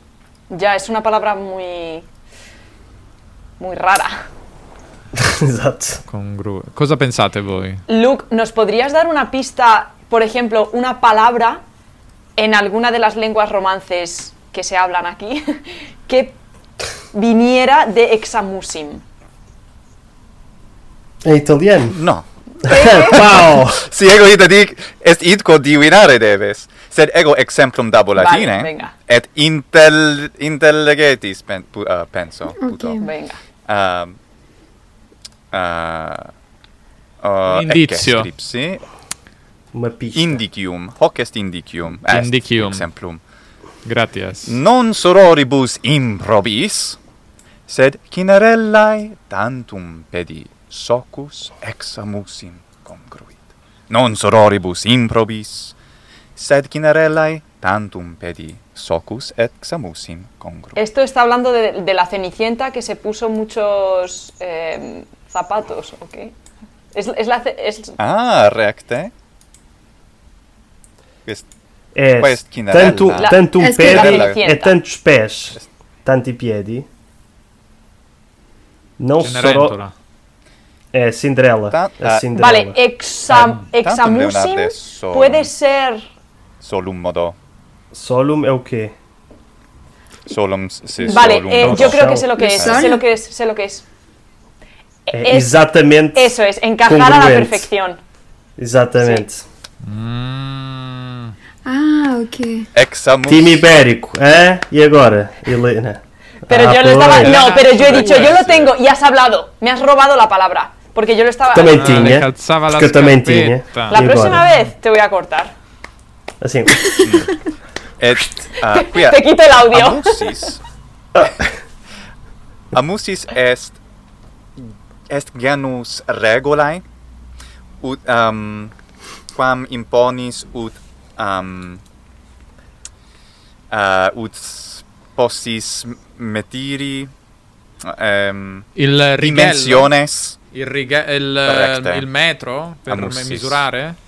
Ya, es una palabra muy. muy rara. Exato. Congru- Cosa pensate voi? Luke, ¿nos podrías dar una pista, por ejemplo, una palabra en alguna de las lenguas romances que se hablan aquí que viniera de examusim? Em É italiano. No. Pau! Si ego ita dic, est id divinare debes. Sed ego exemplum dabo Vale, latine, venga. et intel, intellegetis, pen, pu, uh, penso, puto. Venga. Um, uh, uh, ecce Indizio. scripsi. Uma pista. Indicium. Hoc est indicium. Est, Indicium. Exemplum. Grazie. Non sororibus improbis, sed cinerellae tantum pedi socus examusim congruit. Non sororibus improbis, sed cinerellae tantum pedi socus examusim congruit. Esto está hablando de, de la Cenicienta que se puso muchos eh, zapatos, ¿ok? Es, es la, ce- es- Ah, recte. Quest É Pois, Kinderella. tanto, La- tanto um Essa pé Kinderella. é tantos pés. Tanti piedi. Não só. Cenerentola. É Cinderela. Ta- a ah. Cinderela. Vale, é- exam, examusim Leonardo es solo. puede ser... solum modo. Solum é o quê? Solum si Vale, solum eh, modo. yo creo que sé lo que ¿El es, sol? sé lo que es, sé lo que es. É Es- exatamente. Eso es, encajar a la Congruente. perfección. Exatamente. Mm, Ah, ok. Examus. Time ibérico. É? E agora, Helena? Pero Ah, yo lo estaba... pois. No, pero yo he Ah, dicho, yo lo gracias. tengo y has hablado. Me has robado la palabra. Porque yo lo estaba... Também Ah, tinha. le calzava la porque eu também scarpetta. tinha. La E La agora? próxima vez te voy a cortar. Assim. Et ah, quia Te quito el audio. Amusis. Amusis est est genus regulae ut um, quam imponis ut um, uh, ut possis metiri um, Il righello. dimensiones Il, riga- il, Recte. il metro per Amussis. misurare?